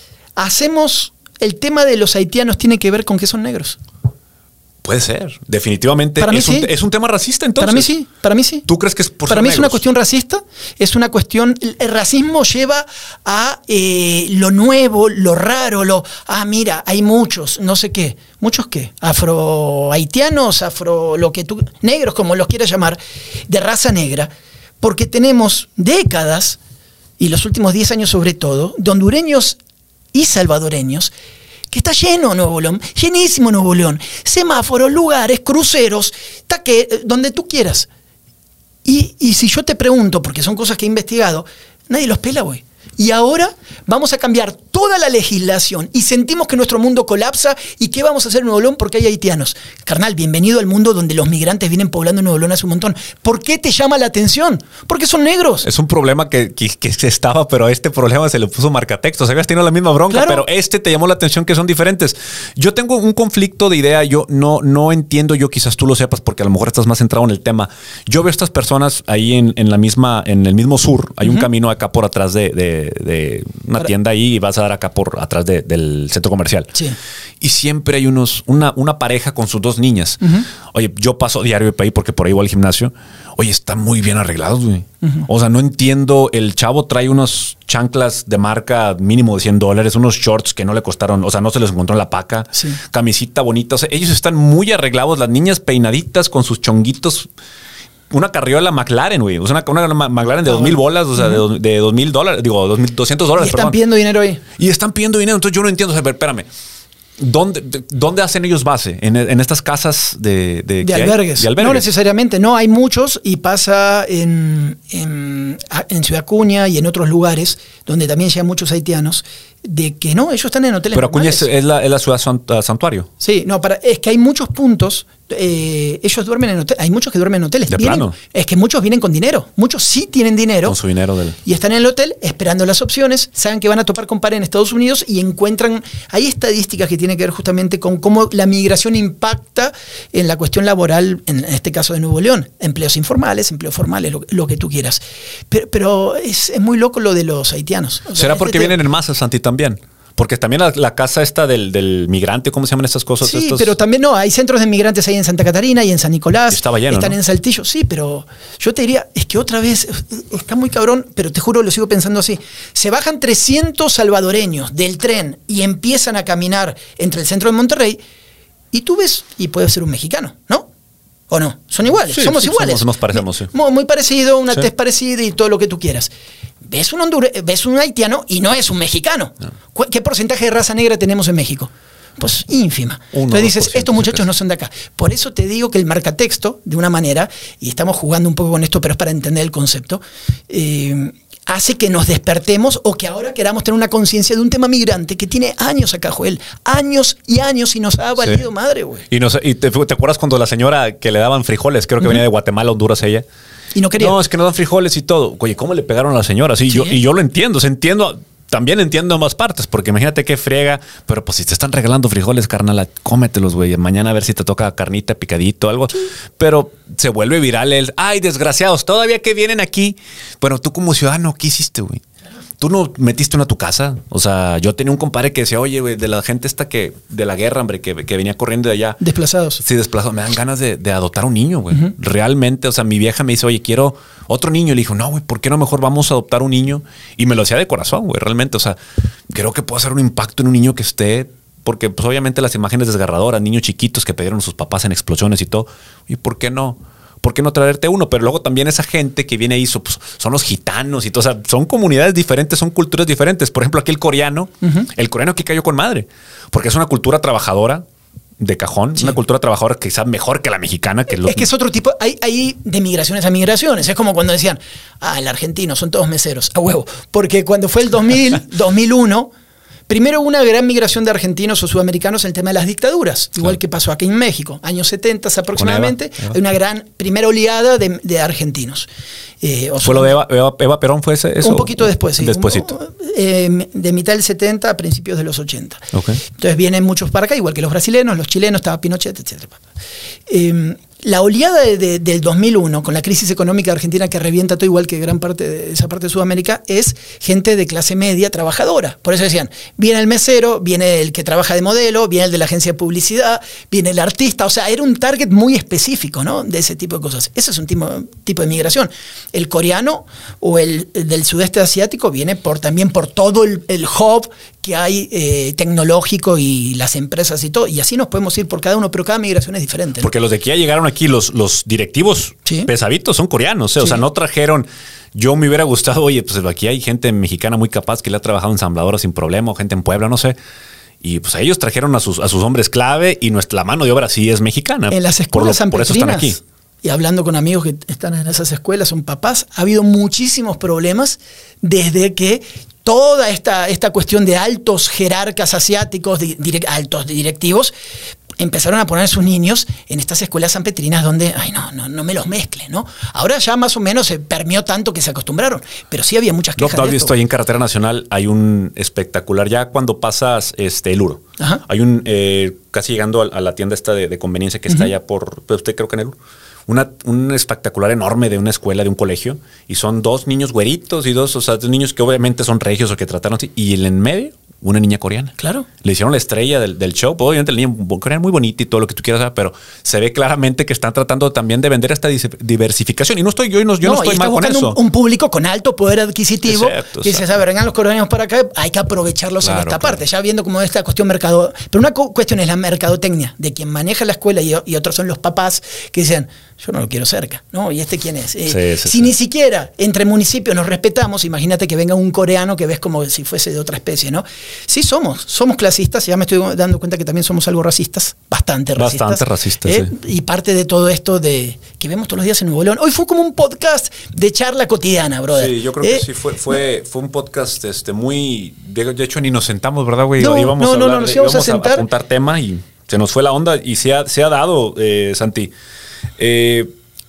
hacemos, el tema de los haitianos tiene que ver con que son negros. Puede ser, definitivamente. Para mí es, un, sí. es un tema racista, entonces. para mí sí, para mí sí. ¿Tú crees que es por Para mí es una cuestión racista, es una cuestión, el racismo lleva a eh, lo nuevo, lo raro, lo, ah, mira, hay muchos, no sé qué, muchos qué, afro haitianos, afro, lo que tú, negros como los quieras llamar, de raza negra, porque tenemos décadas, y los últimos 10 años sobre todo, de hondureños y salvadoreños, está lleno Nuevo León, llenísimo Nuevo León, semáforos, lugares, cruceros, taque, eh, donde tú quieras. Y, y si yo te pregunto, porque son cosas que he investigado, nadie los pela, güey. Y ahora vamos a cambiar toda la legislación y sentimos que nuestro mundo colapsa y qué vamos a hacer en Nuevo León porque hay haitianos. Carnal, bienvenido al mundo donde los migrantes vienen poblando Nuevo León hace un montón. ¿Por qué te llama la atención? Porque son negros. Es un problema que, que, estaba, pero a este problema se le puso marcatextos. Habías tenido la misma bronca, Claro. pero este te llamó la atención que son diferentes. Yo tengo un conflicto de idea. Yo no, no entiendo, yo quizás tú lo sepas porque a lo mejor estás más centrado en el tema. Yo veo estas personas ahí en, en la misma, en el mismo sur. Hay un camino acá por atrás de, de- de una Para- tienda ahí y vas a dar acá por atrás de- del centro comercial. Sí. Y siempre hay unos, una, una pareja con sus dos niñas. Oye, yo paso diario de ahí porque por ahí voy al gimnasio. Oye, están muy bien arreglados, güey. O sea, no entiendo. El chavo trae unos chanclas de marca mínimo de 100 dólares, unos shorts que no le costaron, o sea, no se les encontró en la paca. Sí. Camisita bonita. O sea, ellos están muy arreglados, las niñas peinaditas con sus chonguitos. Una carriola McLaren, güey. O sea, una, McLaren de dos mil bolas, o sea, de, dos- de dos mil dólares, digo, dos mil doscientos Y dólares, están perdón. pidiendo dinero ahí. Y están pidiendo dinero. Entonces yo no entiendo. O sea, ver, espérame. ¿Dónde, ¿Dónde hacen ellos base? ¿En, en estas casas de, de, albergues. de albergues? No necesariamente, no, hay muchos y pasa en, en, en Ciudad Acuña y en otros lugares donde también llegan muchos haitianos, de que no, ellos están en hoteles Pero Acuña es, la, es la ciudad ah, santuario. Sí, no, para, es que hay muchos puntos. Eh, ellos duermen en hoteles. Hay muchos que duermen en hoteles. De Vienen- plano. Es que muchos vienen con dinero. Muchos sí tienen dinero. Con su dinero del. Y están en el hotel esperando las opciones, saben que van a topar con pared en Estados Unidos y encuentran, hay estadísticas que tienen que ver justamente con cómo la migración impacta en la cuestión laboral, en este caso de Nuevo León, empleos informales, empleos formales, lo, lo que tú quieras. Pero, pero es, es muy loco lo de los haitianos. O sea, ¿Será este porque vienen en masa, Santi, también? Porque también la, la casa esta del, del migrante, ¿cómo se llaman estas cosas? Sí, Estos- pero también no, hay centros de migrantes ahí en Santa Catarina y en San Nicolás. Estaba lleno, Están ¿no? en Saltillo, sí, pero yo te diría, es que otra vez, está muy cabrón, pero te juro, lo sigo pensando así. Se bajan 300 salvadoreños del tren y empiezan a caminar entre el centro de Monterrey y tú ves, y puede ser un mexicano, ¿no? ¿O no? Son iguales, Sí, somos sí, iguales. somos- parecemos, sí. Muy, muy parecido, una tez parecida y todo lo que tú quieras. Ves un, hondure- ves un haitiano y no es un mexicano. ¿Cu- ¿Qué porcentaje de raza negra tenemos en México? Pues ínfima. Uno, Entonces dices, 2%, estos muchachos no son de acá. Por eso te digo que el marcatexto, de una manera, y estamos jugando un poco con esto, pero es para entender el concepto, eh, hace que nos despertemos o que ahora queramos tener una conciencia de un tema migrante que tiene años acá, Joel. Años y años y nos ha valido madre, güey. Y, no sé, y te, te acuerdas cuando la señora que le daban frijoles, creo que venía de Guatemala, Honduras ella. Y no quería. No, es que no dan frijoles y todo. Oye, ¿cómo le pegaron a la señora? Sí, Sí. Yo, y yo lo entiendo, o sea, entiendo. También entiendo ambas partes, porque imagínate qué friega, pero pues si te están regalando frijoles, carnal, cómetelos, güey. Mañana a ver si te toca carnita, picadito, algo. Pero se vuelve viral el, ay, desgraciados, todavía que vienen aquí. Bueno, tú como ciudadano, ¿qué hiciste, güey? Tú no metiste uno a tu casa. O sea, yo tenía un compadre que decía, oye, güey, de la gente esta que, de la guerra, hombre, que, que venía corriendo de allá. Desplazados. Sí, desplazado. Me dan ganas de, de adoptar un niño, güey. Realmente, o sea, mi vieja me dice, oye, quiero otro niño. Le dijo, no, güey, ¿por qué no mejor vamos a adoptar un niño? Y me lo hacía de corazón, güey, realmente. O sea, creo que puedo hacer un impacto en un niño que esté. Porque, pues, obviamente, las imágenes desgarradoras, niños chiquitos que perdieron a sus papás en explosiones y todo. ¿Y por qué no? ¿Por qué no traerte uno? Pero luego también esa gente que viene ahí so- pues, son los gitanos y todo. O sea, son comunidades diferentes, son culturas diferentes. Por ejemplo, aquí el coreano, el coreano aquí cayó con madre. Porque es una cultura trabajadora de cajón, una cultura trabajadora quizás mejor que la mexicana. Que los- Es que es otro tipo, hay, hay de migraciones a migraciones. Es como cuando decían, ah, el argentino, son todos meseros, a huevo. Porque cuando fue el 2000, 2001, primero hubo una gran migración de argentinos o sudamericanos en el tema de las dictaduras, igual Claro. que pasó aquí en México, años 70 aproximadamente, Eva. hay una gran primera oleada de, de argentinos. Eh, o ¿Fue lo de Eva, Perón? ¿Fue ese, eso? un poquito después, sí. Despuésito. Eh, de mitad del 70 a principios de los 80. Ok. Entonces vienen muchos para acá, igual que los brasileños, los chilenos, estaba Pinochet, etc. Eh, la oleada de- de- del 2001, con la crisis económica Argentina que revienta todo igual que gran parte de esa parte de Sudamérica, es gente de clase media trabajadora. Por eso decían, viene el mesero, viene el que trabaja de modelo, viene el de la agencia de publicidad, viene el artista. O sea, era un target muy específico, ¿no? De ese tipo de cosas. Ese es un tipo, de migración. El coreano o el, el del sudeste asiático viene por, también por todo el, el hub que hay eh, tecnológico y las empresas y todo. Y así nos podemos ir por cada uno, pero cada migración es diferente. ¿no? Porque los de aquí ya llegaron aquí, los, los directivos Sí. pesaditos son coreanos. ¿eh? O sea, no trajeron. Yo me hubiera gustado, oye, pues aquí hay gente mexicana muy capaz que le ha trabajado en ensambladora sin problema, o gente en Puebla, no sé. Y pues ellos trajeron a sus, a sus hombres clave y nuestra mano de obra sí es mexicana. en las Por lo- escuelas por eso están aquí. Y hablando con amigos que están en esas escuelas, son papás, ha habido muchísimos problemas desde que toda esta, esta cuestión de altos jerarcas asiáticos, direc- altos directivos, empezaron a poner a sus niños en estas escuelas sanpetrinas donde, ay, no, no, no me los mezcle, ¿no? Ahora ya más o menos se permeó tanto que se acostumbraron, pero sí había muchas quejas. no has de esto. visto ahí en Carretera Nacional, hay un espectacular, ya cuando pasas este, el Uro, Ajá. hay un, eh, casi llegando a, a la tienda esta de, de conveniencia que está allá por, pues, usted creo que en el Uro, una, un espectacular enorme de una escuela, de un colegio, y son dos niños güeritos y dos, o sea, dos niños que obviamente son regios o que trataron así, y el en medio, una niña coreana. Claro. Le hicieron la estrella del, del show. Obviamente, el niño coreano muy bonita y todo lo que tú quieras, saber, pero se ve claramente que están tratando también de vender esta diversificación. Y no estoy yo, no, yo no, estoy mal con eso. Un, un público con alto poder adquisitivo. Exacto, que exacto. a ver, vengan los coreanos para acá, hay que aprovecharlos en esta claro. parte, ya viendo cómo esta cuestión mercado. Pero una cu- cuestión es la mercadotecnia de quien maneja la escuela y, y otros son los papás que dicen, yo no lo quiero cerca, ¿no? ¿Y este quién es? Eh, Sí, sí, si sí. ni siquiera entre municipios nos respetamos, imagínate que venga un coreano que ves como si fuese de otra especie, ¿no? Sí somos, somos clasistas, ya me estoy dando cuenta que también somos algo racistas, bastante racistas. Bastante racistas, ¿eh? sí. Y parte de todo esto de que vemos todos los días en Nuevo León. Hoy fue como un podcast de charla cotidiana, brother. Sí, yo creo ¿eh? que sí fue, fue, fue un podcast este, muy. De de hecho, ni nos sentamos, ¿verdad, güey? No, íbamos no, a no, hablar no, nos de- íbamos a sentar. apuntar tema y se nos fue la onda y se ha, se ha dado, eh, Santi. Eh,